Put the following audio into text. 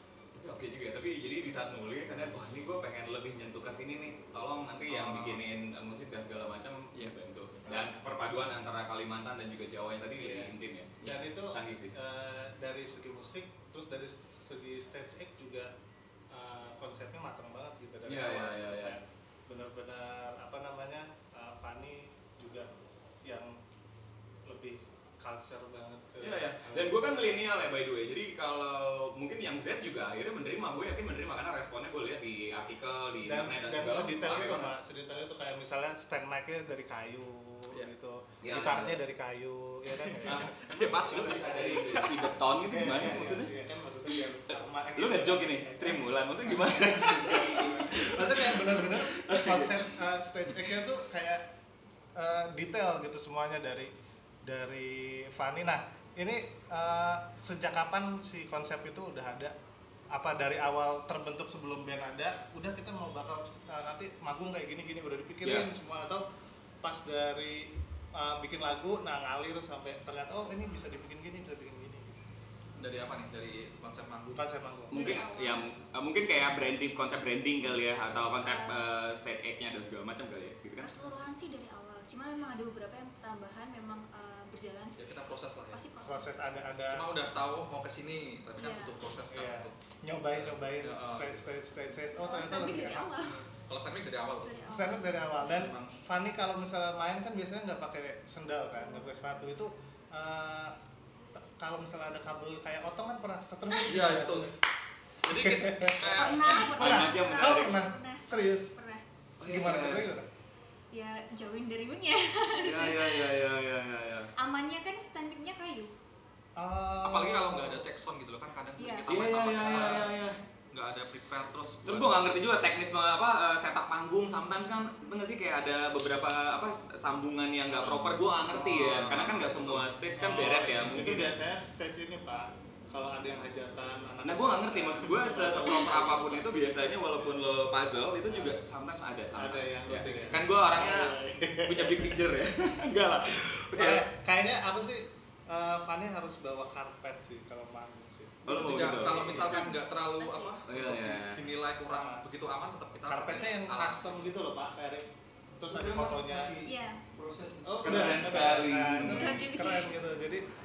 gitu. Oke juga, tapi jadi di saat nulis, ada wah ini gue pengen lebih nyentuh ke sini nih, tolong nanti yang Oh. bikinin eh, musik dan segala macam Iya. bantu. Dan perpaduan antara Kalimantan dan juga Jawa yang tadi Iya. lebih intim ya. dan itu Canggih sih. eh, dari segi musik terus dari segi stage act juga eh, konsepnya matang banget gitu dari Iya, awal iya, gitu. iya, iya. Kayak benar-benar apa namanya eh, Fanny juga yang culture banget ke Iya ya. Dan gue kan milenial ya by the way. Jadi kalau mungkin yang Z juga akhirnya menerima, gue yakin menerima karena responnya gue lihat di artikel di dan, internet dan, dan segala sedetail itu pak sedetail itu kayak misalnya stand mic-nya dari kayu Iya. gitu Iya, gitarnya iya. dari kayu ya kan Ah, Ya pas lu bisa dari si beton gitu Iya, gimana iya, sih maksudnya? iya, kan maksudnya biar sama Lu nggak joke ini, Trimulan, maksudnya gimana? Maksudnya kayak bener-bener konsep uh, stage act-nya tuh kayak uh, detail gitu semuanya dari dari Fanny. Nah ini uh, sejak kapan si konsep itu udah ada? Apa dari awal terbentuk sebelum band ada? Udah kita mau bakal uh, nanti magung kayak gini-gini udah dipikirin Iya. semua atau pas dari uh, bikin lagu nah ngalir sampai ternyata oh ini bisa dibikin gini bisa dibikin gini Dari apa nih? Dari konsep manggung. konsep manggung mungkin ya eh, mungkin kayak branding konsep branding kali ya atau konsep eh, state act-nya dan segala macam kali ya gitu kan. Keseluruhan sih dari awal. Cuma memang ada beberapa yang tambahan memang uh, berjalan Ya sih. kita proses lah ya. Pasti proses. proses ada ada Cuma udah tahu mau ke sini, tapi kan Iya. butuh proses kan Iya. untuk nyobain nyobain Ya, uh, stage stage stage stage oh ternyata lebih dari enak. awal. kalau standing dari awal. Dari awal. stand dari awal dan Emang. Fanny kalau misalnya main kan biasanya nggak pakai sendal kan nggak pakai sepatu itu eh, t- kalau misalnya ada kabel kayak otong kan pernah kesetrum Iya, betul. Jadi kayak Pernah, pernah, Anak yang oh pernah Pernah. serius Pernah. Oh, iya, gimana iya. Ya jauhin dari. Ya ya ya ya ya ya. ya. Amannya kan standingnya kayu. Oh. apalagi kalau nggak ada check sound gitu loh kan kadang sering Iya. kita Iya main iya tanpa iya check iya sound. iya, iya. nggak ada prepare terus Terus gue gak ngerti juga teknis apa eh, setup panggung sometimes kan bener sih kayak ada beberapa apa sambungan yang nggak proper gue gak ngerti ya karena kan nggak semua stage kan beres ya itu mungkin biasanya stage ini pak kalau ada yang hajatan anak Nah gue gak ngerti, maksud gue seproper apa pun itu biasanya walaupun lo puzzle itu juga sometimes ada sama. Ada yang ya. penting ya. Kan gue orangnya punya big picture ya. Enggak lah. Kayak- kayaknya aku sih eh, Fanny harus bawa karpet sih kalau manggung sih Oh, mau juga gitu? kalau misalkan nggak terlalu Pasti. apa Oh, iya, iya. dinilai kurang begitu aman tetap kita karpetnya yang alas. custom gitu loh Pak Erik terus ada fotonya Iya. proses oh Keren udah. sekali. Nah, dibikin. keren gitu jadi